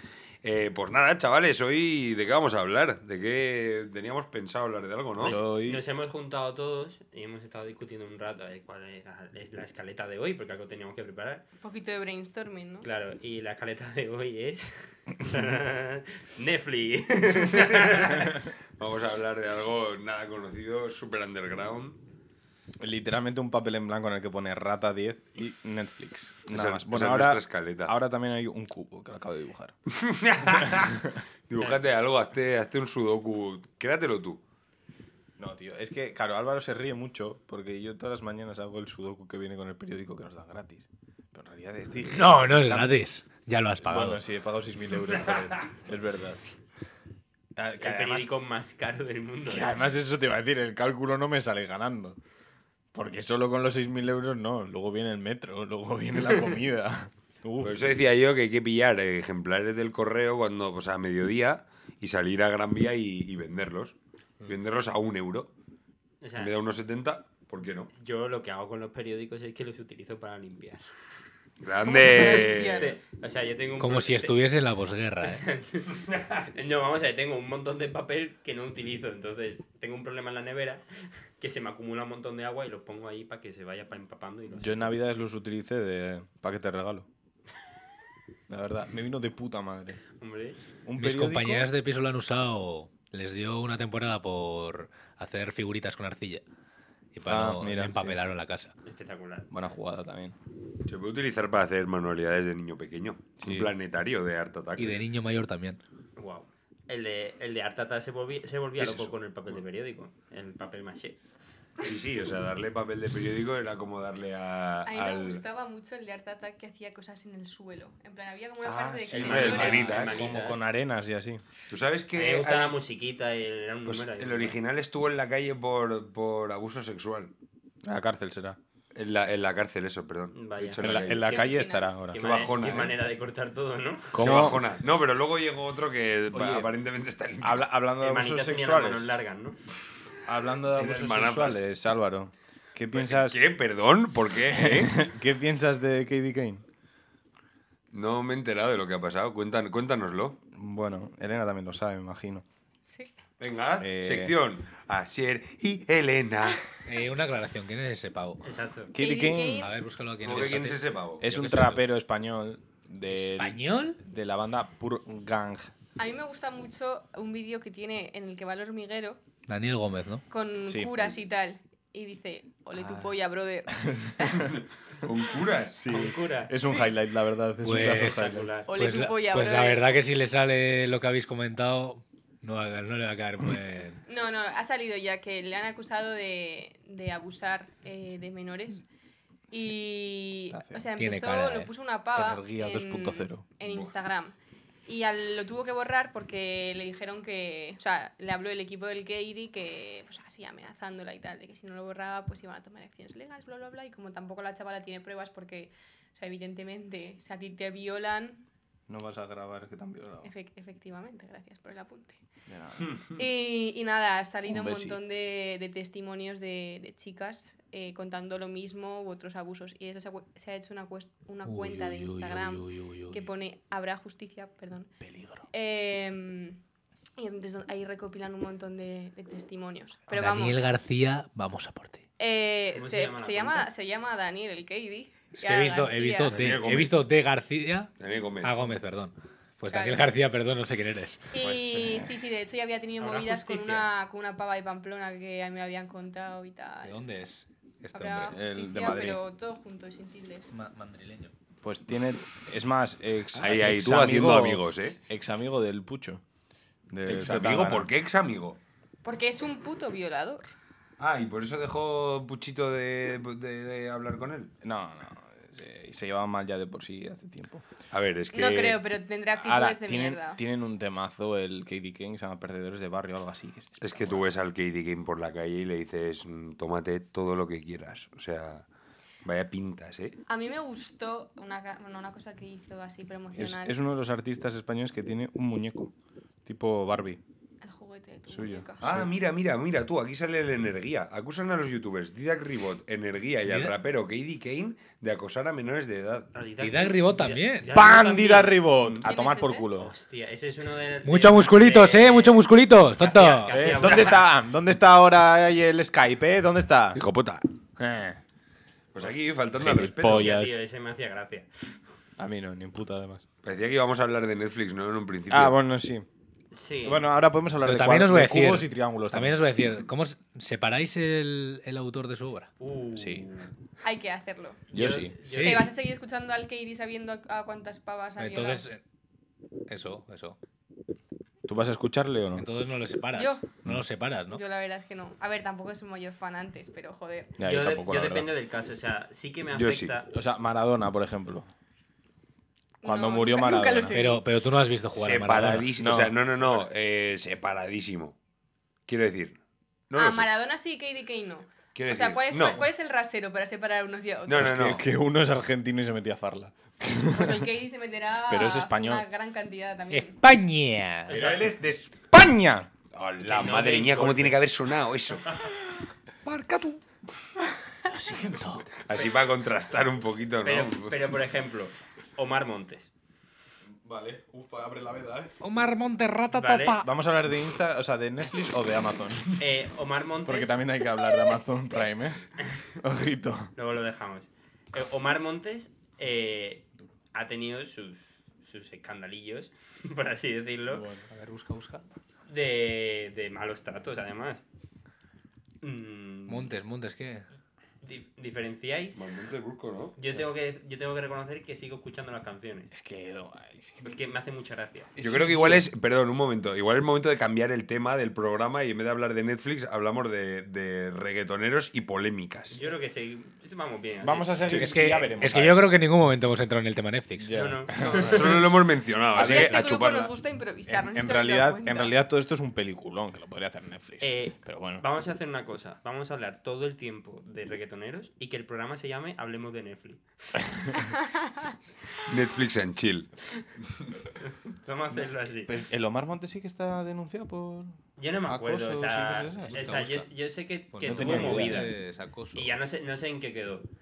Eh, pues nada, chavales, hoy de qué vamos a hablar? ¿De qué teníamos pensado hablar de algo, no? Nos, Soy- nos hemos juntado todos y hemos estado discutiendo un rato de cuál es la, es la escaleta de hoy, porque algo teníamos que preparar. Un poquito de brainstorming, ¿no? Claro, y la escaleta de hoy es. Netflix. Vamos a hablar de algo nada conocido, super underground. Literalmente un papel en blanco en el que pone Rata 10 y Netflix. Nada Esa- más. esa Bueno, es ahora, nuestra escaleta. ahora también hay un cubo que lo acabo de dibujar. Dibújate algo, hazte, hazte un sudoku, créatelo tú. No, tío, es que, claro, Álvaro se ríe mucho porque yo todas las mañanas hago el sudoku que viene con el periódico que nos dan gratis. Pero en realidad es dije- No, no es gratis. Ya lo has pagado. Bueno, sí, he pagado 6.000 euros por él. Es verdad. Ah, El que además- periódico más caro del mundo. Que además eso te iba a decir, el cálculo no me sale ganando. Porque solo con los 6.000 euros no, luego viene el metro, luego viene la comida. Uf. Por eso decía yo que hay que pillar eh, ejemplares del correo cuando, o sea, a mediodía y salir a Gran Vía y, y venderlos. Venderlos a un euro. O sea, En vez de a unos 70, ¿por qué no? Yo lo que hago con los periódicos es que los utilizo para limpiar. ¡Grande! O sea, yo tengo un Como pro- si estuviese en la posguerra. ¿eh? No, vamos a ver, tengo un montón de papel que no utilizo, entonces tengo un problema en la nevera que se me acumula un montón de agua y los pongo ahí para que se vaya pa- empapando y los... Yo en Navidades los utilicé de paquete de regalo. La verdad, me vino de puta madre. Hombre, Un Mis periódico- compañeras de piso lo han usado. Les dio una temporada por hacer figuritas con arcilla. Y para Ah, no mira, empapelaron la casa. espectacular. Buena jugada también. Se puede utilizar para hacer manualidades de niño pequeño. Sí. Un planetario de Art Attack. Y de niño mayor también. Wow. El de, el de Artata se volvía, se volvía ¿Qué es loco eso? con el papel de periódico, el papel maché. Sí, sí, o sea, darle papel de periódico era como darle a, A mí me al... gustaba mucho el de Art Attack que hacía cosas en el suelo. En plan, había como una Ah, parte de sí, el exteriores. manita. Manitas. ¿eh? Como con arenas y así. ¿Tú sabes Que me que gusta la al- musiquita y era un pues, número. ahí. el original estuvo en la calle por, por abuso sexual? A la cárcel será. En la, en la cárcel, eso, perdón. Vaya. Dicho En la, calle. en la Qué calle original. estará ahora. Qué, Qué mane- bajona, qué eh. manera de cortar todo, ¿no? Qué ¿Cómo? bajona. No, pero luego llegó otro que pa- aparentemente está limpio. Habla- hablando de El abusos manita tenía las sexuales. manos largas, ¿no? Hablando de Era abusos hermanazas. sexuales, Álvaro. ¿Qué piensas, ¿Qué? ¿Perdón? ¿Por qué? eh? ¿Qué piensas de Katie Kane? No me he enterado de lo que ha pasado. Cuentan, cuéntanoslo. Bueno, Elena también lo sabe, me imagino. Sí. Venga, Eh. sección. Asier y Elena. Eh, una aclaración, ¿quién es ese pavo? Exacto. Katie Katy Kane Kane. A ver, búscalo aquí en ¿Cómo que el ¿Quién es chat. ese pavo? es Yo un qué sé, trapero español de, ¿Español? de la banda Pur Gang. A mí me gusta mucho un vídeo que tiene en el que va el hormiguero Daniel Gómez, ¿no? con Sí. curas y tal. Y dice, ole Ah. tu polla, brother. ¿Con curas? Con cura. Es un highlight, la verdad. Es Pues- un pedazo de highlight. Espectacular. Ole eh. Pues tu la, polla, pues la brother. verdad que si le sale lo que habéis comentado, no, va a- no le va a caer buen... No, no, ha salido ya que le han acusado de, de abusar eh, de menores. Y, Está feo. o sea, Tiene empezó, cara, eh. lo puso una pava Energía en, 2.0. en Buah. Instagram. Y al- lo tuvo que borrar porque le dijeron que, o sea, le habló el equipo del Katie que, pues así, amenazándola y tal, de que si no lo borraba, pues iban a tomar acciones legales, bla, bla, bla. Y como tampoco la chavala tiene pruebas porque, o sea, evidentemente, si a ti te violan, No vas a grabar que te han violado. efe- efectivamente, gracias por el apunte. De nada. Y, y nada, ha salido Un un, besi. montón de, de testimonios de, de chicas eh, contando lo mismo u otros abusos. Y eso se ha, cu- se ha hecho una, cuest- una Uy, cuenta de uy, uy, Instagram uy, uy, uy, que uy. pone Habrá justicia, perdón. Peligro. Eh, y entonces do- ahí recopilan un montón de, de testimonios. Pero Daniel vamos, García, vamos a por ti. eh, ¿Cómo se, se llama la se llama, cuenta? se llama Daniel el KD. Es que he visto, he visto, Daniel de, he Gómez. visto de García Daniel Gómez. a Gómez, perdón. Pues Claro. Daniel García, perdón, no sé quién eres. Y Pues, eh, sí, sí, de hecho ya había tenido habrá movidas con justicia. una, con una pava de Pamplona que a mí me habían contado y tal. ¿De dónde es este Habrá hombre? El de justicia, Madrid. pero todo junto y sin tildes. Ma- mandrileño. Pues tiene. Es más, ex. Ahí, ahí, tú examigo- haciendo amigos, ¿eh? Ex amigo del Pucho. De ¿Ex amigo? Zetangana. ¿Por qué ex amigo? Porque es un puto violador. Ah, y por eso dejó Puchito de, de- de hablar con él. No, no. Se, se llevaban mal ya de por sí hace tiempo. A ver, es que. No creo, pero tendrá actitudes Ahora, de tienen, mierda. tienen un temazo, el KD King, que se llama Perdedores de Barrio o algo así. que es- Es que tú ves al KD Game por la calle y le dices, "Mm, tómate todo lo que quieras. O sea, vaya pintas, ¿eh? A mí me gustó una, ca- bueno, una cosa que hizo así es, promocional. es uno de los artistas españoles que tiene un muñeco, tipo Barbie. El juguete de tu Suyo. muñeca. Ah, mira, mira, mira, tú, aquí sale la energía. Acusan a los youtubers Didac Ribot, Energía y al Didac- rapero KD Kane de acosar a menores de edad. Didac Ribot también. ¡Bandida Ribot! A ¿Quién tomar es por ese? culo. Hostia, ese es uno de. Muchos de- musculitos, de- eh, muchos musculitos, que tonto. hacía- que Eh, hacía ¿Dónde una- está? ¿Dónde está ahora ahí el Skype, eh? ¿Dónde está? Hijo puta. Eh, Pues aquí, faltando al respeto. Hostia, Gilipollas. pollas. tío, ese me hacía gracia. A mí no, ni en puta además. Parecía que íbamos a hablar de Netflix, ¿no? En un principio. Ah, bueno, sí. Sí. Bueno, ahora podemos hablar Pero de, también cuad- os voy a de decir, cubos y triángulos. También También, os voy a decir, ¿cómo os- separáis el, el autor de su obra? Uh, Sí. Hay que hacerlo. Yo sí. Sí. ¿Te vas a seguir escuchando al Katie sabiendo a, a cuántas pavas ha Entonces, violado? eh, eso, eso. ¿Tú vas a escucharle o no? Entonces no lo separas. Yo. No lo separas, ¿no? Yo la verdad es que no. A ver, tampoco soy mayor fan antes, pero joder. Ya, yo yo de- tampoco, yo la verdad. depende del caso, o sea, sí que me Yo sí. afecta. O sea, Maradona, por ejemplo. Cuando No, murió nunca- nunca Maradona. lo sé. Pero, pero tú no has visto jugar a Maradona. Separadísimo. No. O sea, no, no, no. eh, separadísimo. Quiero decir. No lo ah, sé. Maradona sí, Katie Kane no. Quiero o sea, decir, ¿cuál es, no. ¿cuál es el rasero para separar unos y a otros? No, no, Que, no. que uno es argentino y se metía a farla. Pues el Katie se meterá Pero es español. una gran cantidad Eh, también. España. O sea, es de España. Oh, la Que no madre deis mía, cómo golpes. tiene que haber sonado eso. Parca tú. Lo siento. Así para contrastar un poquito, ¿no? pero, pero, por ejemplo, Omar Montes. Vale, ufa, abre la veda, eh. Omar Monterrata Vale. Tata. Vamos a hablar de Insta, o sea, de Netflix o de Amazon. Eh, Omar Montes. Porque también hay que hablar de Amazon Prime, eh. Ojito. Luego lo dejamos. Eh, Omar Montes eh, ha tenido sus, sus escandalillos, por así decirlo, A ver, busca, busca. de, de malos tratos, además. Mm, Montes, Montes, ¿qué? dif- diferenciáis. Manuel del Burco, ¿no? Yo tengo, que, yo tengo que reconocer que sigo escuchando las canciones. Es que, no, ay, es que- Es que me hace mucha gracia. Yo creo que igual es, perdón, un momento, igual es el momento de cambiar el tema del programa y en vez de hablar de Netflix hablamos de, de reggaetoneros y polémicas. Yo creo que sí. Vamos bien. así. Vamos a seguir. Es que, ya veremos. es que a yo ver. creo que en ningún momento hemos entrado en el tema Netflix. Ya. No, no. Solo lo hemos mencionado, Es así que que a este Eh, a grupo chuparla. nos gusta improvisar. En, no sé en si os habéis dado realidad, cuenta. en realidad todo esto es un peliculón que lo podría hacer Netflix. Eh, pero bueno. Vamos a hacer una cosa. Vamos a hablar todo el tiempo de reggaetoneros y que el programa se llame Hablemos de Netflix. Netflix and chill. Vamos a hacerlo así. Pero el Omar Montes sí que está denunciado por. Yo no me acuerdo. Pues, Acoso, o sea, sí, pues cosas esas. o sea, yo, Busca, yo sé que, que Pues no tuvo tenía ni idea. movidas. Y ya no sé, no sé en qué quedó.